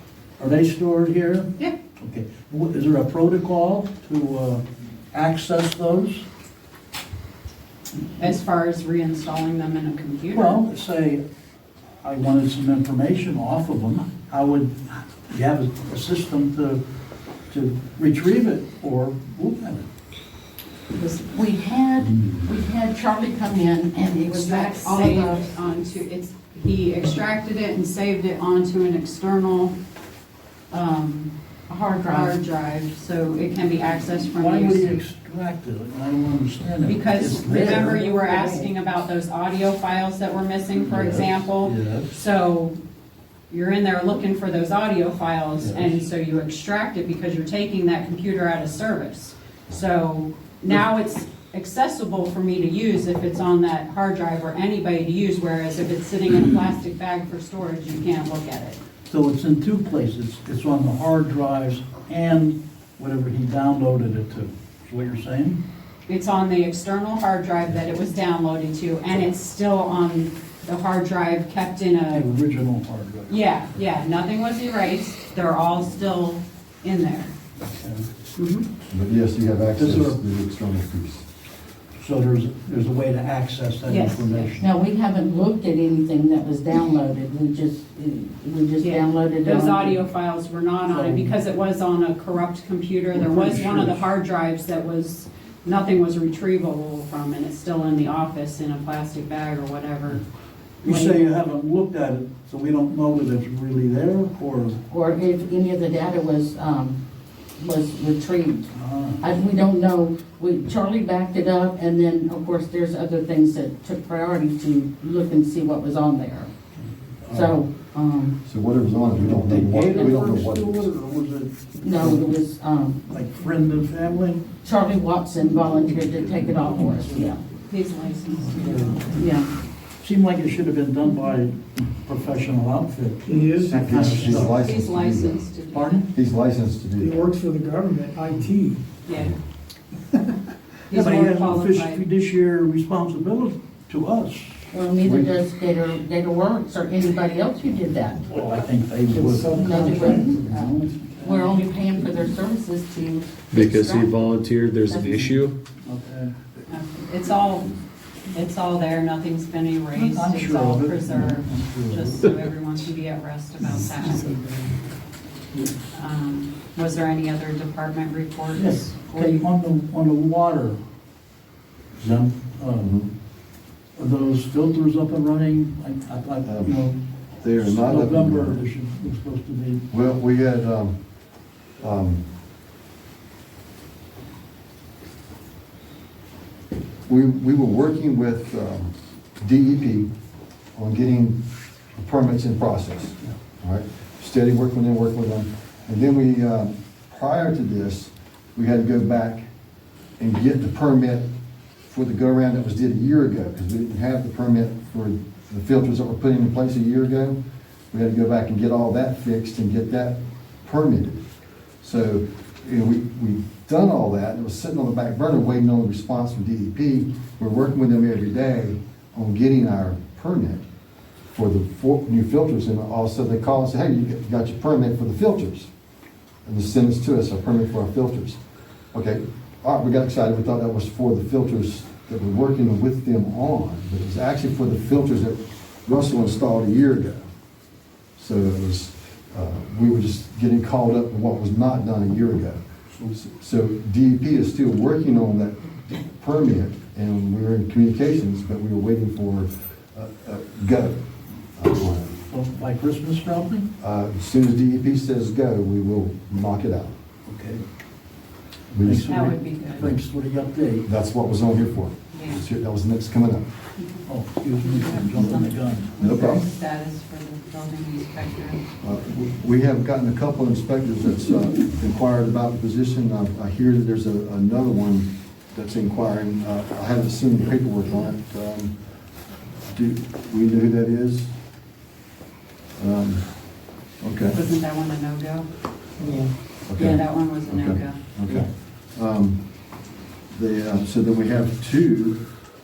are they stored here? Yeah. Okay, Wh- is there a protocol to uh, access those? As far as reinstalling them in a computer? Well, say, I wanted some information off of them, how would, you have a- a system to, to retrieve it or look at it? This- We had, we had Charlie come in and Was extract that all of saved those. onto, it's, he extracted it and saved it onto an external, um, Hard hard drive. drive, so it can be accessed from Why would you you. extract it? I don't understand it. Because It's there. remember you were asking about those audio files that were missing, for Yes, example? Yes. So you're in there looking for those audio files, and Yes. so you extract it because you're taking that computer out of service. So now it's accessible for me to use if it's on that hard drive or anybody to use, whereas if it's sitting in a plastic bag for storage, you can't look at it. So it's in two places, it's on the hard drives and whatever he downloaded it to, is what you're saying? It's on the external hard drive that it was downloaded to, and it's still on the hard drive kept in The a, original hard drive. yeah, yeah, nothing was erased. They're all still in there. Okay. But yes, you have access Is to there- the external piece. So there's, there's a way to access that Yes. information? Now, we haven't looked at anything that was downloaded, we just, we just Yeah, downloaded. it Those on- audio files were not on it So- because it was on a corrupt computer. There I'm was pretty one of sure the it's- hard drives that was, nothing was retrievable from and it's still in the office in a plastic bag or whatever. You say you haven't looked at it, so we don't know that it's really there, or, Or if any of the data was, um, was retrieved. ah, I, we don't know, we, Charlie backed it up, and then, of course, there's other things that took priority to look and see what was on there. So, um, So whatever's on it, we don't did know they what, pay we the don't know first what to it it, is. or was it no, it was, um, like friend and family? Charlie Watson volunteered to take it off for us, yeah, He's licensed. yeah. Seemed like it should have been done by a professional outfit. He is. That kind of He's stuff. licensed. He's to do that. licensed to do that. Pardon? He's licensed to do He that. works for the government, IT. Yeah. Yeah, He's but he more has no qualified. fiduciary responsibility to us. Well, neither does Gator, Gator Works or anybody else who did that. Well, I think they It's would. subcontracted. We're only paying for their services to. Because he extract. volunteered, there's an issue? Okay. It's all, it's all there. Nothing's been erased. I'm It's sure all of it. preserved, I'm sure of just so everyone can be at rest about that. Um, Was there any other department reports? Yes, Or okay, you- on the, on the water, Jim, Mm-hmm. um, are those filters up and running? I, I thought, you know, They are not up and November, running. they should, they're supposed to be, Well, we had, um, um, we, we were working with, um, DEP on getting the permits in process, all right? Steady working with them, working with them. And then we, um, prior to this, we had to go back and get the permit for the go-around that was did a year ago, because we didn't have the permit for the filters that were put in place a year ago. We had to go back and get all that fixed and get that permitted. So, you know, we, we done all that, and it was sitting on the back burner waiting on the response from DEP. We're working with them every day on getting our permit for the four new filters, and also they call and say, hey, you got- you got your permit for the filters. And they send us to us, our permit for our filters. Okay, all right, we got excited, we thought that was for the filters that we're working with them on, but it was actually for the filters that Russell installed a year ago. So it was, uh, we were just getting called up in what was not done a year ago. So DEP is still working on that permit, and we were in communications, but we were waiting for a- a go. on it. well, by Christmas probably? Uh, As soon as DEP says go, we will knock it out. Okay. We Thanks just- for That the- would be good. Thanks for the update. That's what was on here for. Yeah. It's here- That was next coming up. Oh, excuse me, I'm jumping the gun. No problem. Status for the building inspector. Uh, We have gotten a couple inspectors that's uh, inquired about the position. I I hear that there's a- another one that's inquiring. Uh, I haven't seen the paperwork on it. Um, Do we know who that is? Um, Okay. Wasn't that one a no-go? Yeah, Okay. that one was a no-go. Okay. Um, The, uh, so then we have two,